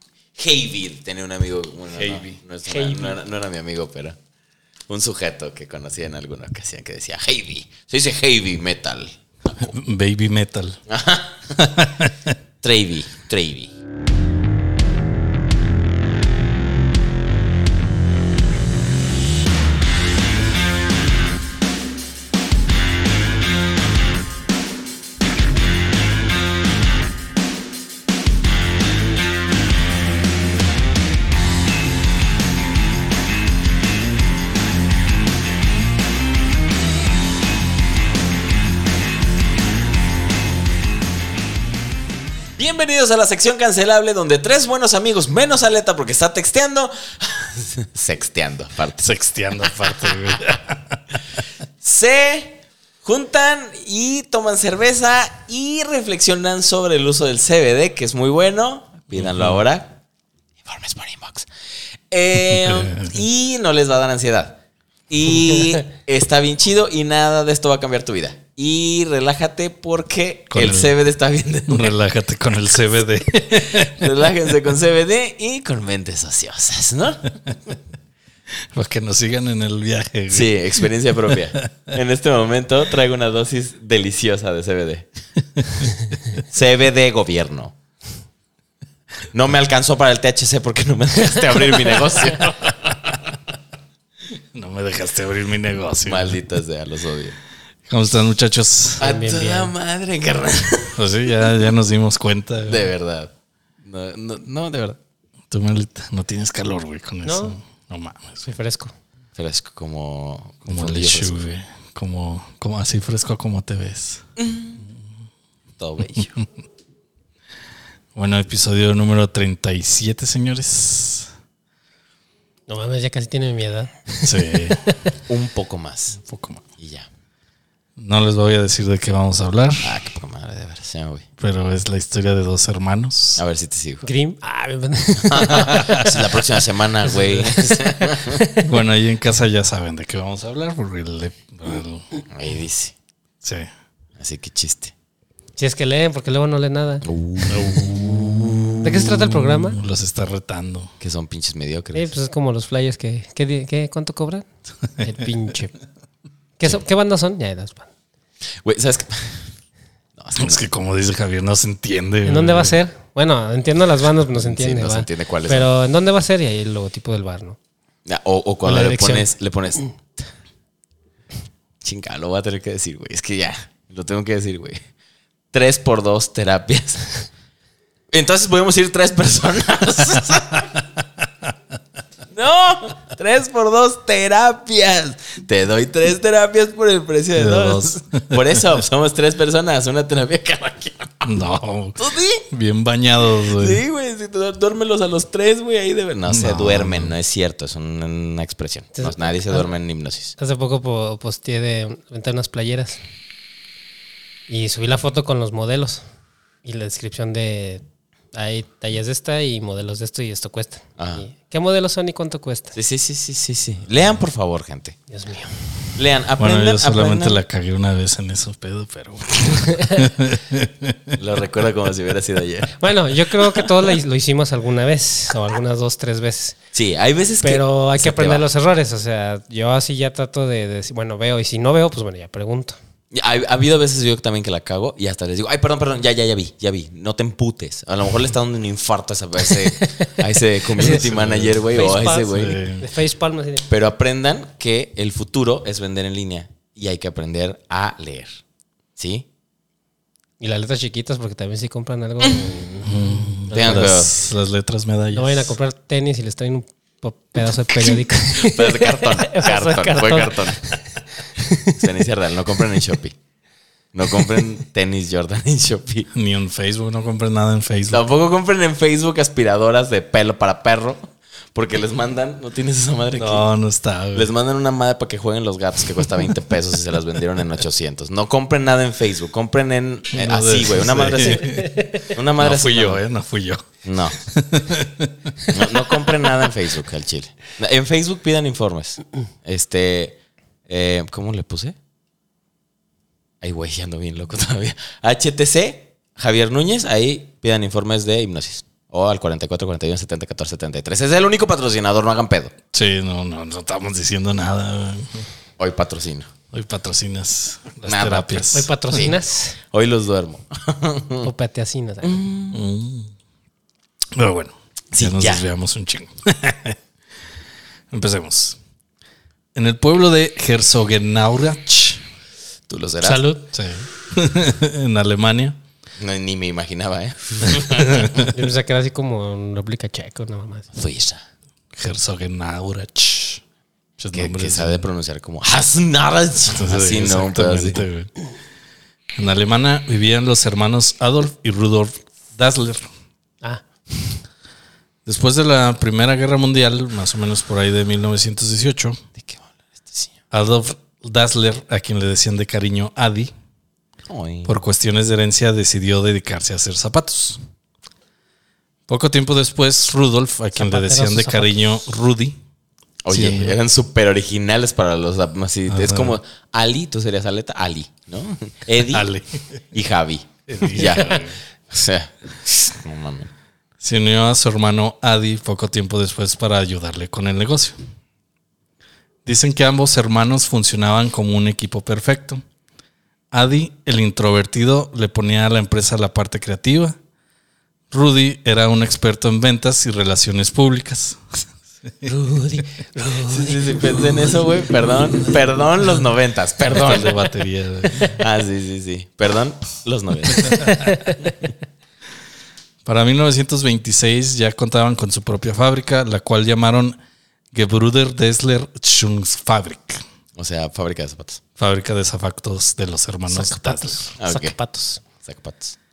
Heavy, tenía un amigo. bueno, no, Heavy. No, es- Heavy. no era, no era mi amigo, pero. Un sujeto que conocía en alguna ocasión que decía heavy. Se dice heavy metal. Baby metal. Ajá. Travy, Travy. Bienvenidos a la sección cancelable donde tres buenos amigos, menos Aleta porque está texteando. Sexteando, aparte. Sexteando aparte, güey. Se juntan y toman cerveza y reflexionan sobre el uso del CBD, que es muy bueno. Pídanlo ahora. Informes por inbox. Eh, y no les va a dar ansiedad. Y está bien chido y nada de esto va a cambiar tu vida. Y relájate porque Con el, el- CBD está bien de Relájate con el CBD. Relájense con CBD y con mentes ociosas, ¿no? Para que nos sigan en el viaje, güey. Sí, experiencia propia. En este momento traigo una dosis deliciosa de CBD. CBD gobierno. No me alcanzó para el THC porque no me dejaste abrir mi negocio. No me dejaste abrir mi negocio. Malditas de a los odio. ¿Cómo están, muchachos? A bien, toda bien. madre, carnal. Pues sí, ya, ya nos dimos cuenta. güey. De verdad. No, no, no, de verdad. Tú, Malita, no tienes calor, güey, con eso. No mames. Soy fresco. Pero es como... Como un el libro, issue, güey. Como, como así fresco como te ves. Todo bello. Bueno, episodio número 37, señores. No mames, ya casi tiene mi edad. Sí, Un poco más. un poco más. Y ya. No les voy a decir de qué vamos a hablar, Ah, qué poca madre, de verdad. Se me voy. pero es la historia de dos hermanos. A ver si te sigo. Grim. Ah, me- Es la próxima semana, güey. Bueno, ahí en casa ya saben de qué vamos a hablar, porque el- el- Ahí dice. sí. Así que chiste. si es que leen, porque luego no leen nada. ¿De qué se trata el programa? Uh, Los está retando. Que son pinches Eh, mediocres. pues es como los flyers que. ¿qué, di- qué, ¿Cuánto cobran? El pinche. ¿Qué, son- ¿Qué bandas son? Ya, las van. Güey, ¿sabes qué? No, es que no, Es que como dice Javier, no se entiende. ¿En dónde va a güey. ser? Bueno, entiendo las bandas, no se entiende. no se va. Eh, entiende cuáles Pero ¿en dónde va a ser? Y ahí el logotipo del bar, ¿no? Ah, O, o cuando La le erección. pones, le pones. Chinga, lo voy a tener que decir, güey. Es que ya, lo tengo que decir, güey. Tres por dos terapias. Entonces podemos ir tres personas. no, tres por dos terapias. Te doy tres terapias por el precio de De dos. Por eso somos tres personas, una terapia cada quien. No. ¿Tú sí? Bien bañados, güey. Sí, güey, si te du- duérmelos a los tres, güey, ahí de ver- No, se No, duermen, no es cierto, es un- una expresión. No, Entonces- nadie se duerme en hipnosis. Hace poco po- posteé de vender unas playeras. Y subí la foto con los modelos. Y la descripción de. Hay tallas de esta y modelos de esto y esto cuesta. Ajá. Y, ¿Qué modelos son y cuánto cuesta? Sí, sí, sí, sí, sí, sí. Lean, por favor, gente. Dios mío. Lean, aprendan, Bueno, yo solamente aprendan. la cagué una vez en eso, pedo, pero Lo recuerdo como si hubiera sido ayer. Bueno, yo creo que todos la- lo hicimos alguna vez, o algunas dos, tres veces. Sí, hay veces que... Pero hay se que te aprender va. los errores. O sea, yo así ya trato de, de decir, bueno, veo. Y si no veo, pues bueno, ya pregunto. Ha, ha habido veces yo también que la cago y hasta les digo, ay, perdón, perdón, ya, ya, ya vi, ya vi, no te emputes. A lo mejor le está dando un infarto a esa- a ese, a ese community manager, güey, o a Facepalm, oh, ese güey. Sí. De facepalm, así de- Pero aprendan que el futuro es vender en línea y hay que aprender a leer. ¿Sí? Y las letras chiquitas, porque también si compran algo. Tengan cuidado. las, las letras medallas. No vayan a comprar tenis y les traen un po- pedazo de periódico. Pero es de cartón. Pedazo de cartón, Fue cartón. Experiencia real. No compren en Shopee. No compren tenis Jordan en Shopee. Ni en Facebook, no compren nada en Facebook. Tampoco compren en Facebook aspiradoras de pelo para perro. Porque les mandan, no tienes esa madre aquí. No, no está, güey. Les mandan una madre para que jueguen los gatos que cuesta 20 pesos y se las vendieron en 800. No compren nada en Facebook, compren en eh, No, así, de- güey, una madre sí. así. Una madre No así. fui no, yo, güey. eh, no fui yo. No. No, no compren nada en Facebook al chile. En Facebook pidan informes. Este. eh, ¿Cómo le puse? Ay, güey, ya ando bien loco todavía. HTC, Javier Núñez, ahí pidan informes de hipnosis. O al 44, 41, 70, 14, 73. Es el único patrocinador, no hagan pedo. Sí, no, no, no estamos diciendo nada. güey. Hoy patrocino. Hoy patrocinas las Nada, terapias. Hoy patrocinas Hoy los duermo. o pateacinas. Mm. Pero bueno, Sí, ya nos ya. desviamos un chingo. Empecemos. En el pueblo de Herzogenaurach, Tú lo serás. Salud. sí, en Alemania, No, ni me imaginaba, ¿eh? Yo pensé que era así como un réplica checo, nada más. Suiza. Herzogenaurach. Muchos Que, que nombres. sabe pronunciar como Hasnarach. Entonces, Así no, pero así. exactamente, güey. En Alemania vivían los hermanos Adolf y Rudolf Dassler. Ah, Después de la Primera Guerra Mundial, más o menos por ahí de 1918, ¿De qué va a hablar este señor? Adolf Dassler, a quien le decían de cariño Adi, Ay. por cuestiones de herencia decidió dedicarse a hacer zapatos. Poco tiempo después, Rudolf, a quien le Zapateros decían o de zapatos. cariño Rudy, Oye, Sí, ¿no? eran súper originales para los así, Es Ajá. como Ali, tú serías Aleta, Ali, ¿no? Eddie Ale, y Javi. ya. O sea, no mames. se unió a su hermano Adi poco tiempo después para ayudarle con el negocio. Dicen que ambos hermanos funcionaban como un equipo perfecto. Adi, el introvertido, le ponía a la empresa la parte creativa. Rudy era un experto en ventas y relaciones públicas. Sí, sí, sí, pensé en eso, güey. Perdón, perdón los noventas, El perdón. de batería. güey. Ah, sí, sí, sí. Perdón los noventas. Para 1926 ya contaban con su propia fábrica, la cual llamaron Gebruder Dessler Schungsfabrik, O sea, fábrica de zapatos. fábrica de zapatos de los hermanos Dessler. Ah, ok. zapatos. Zapatos.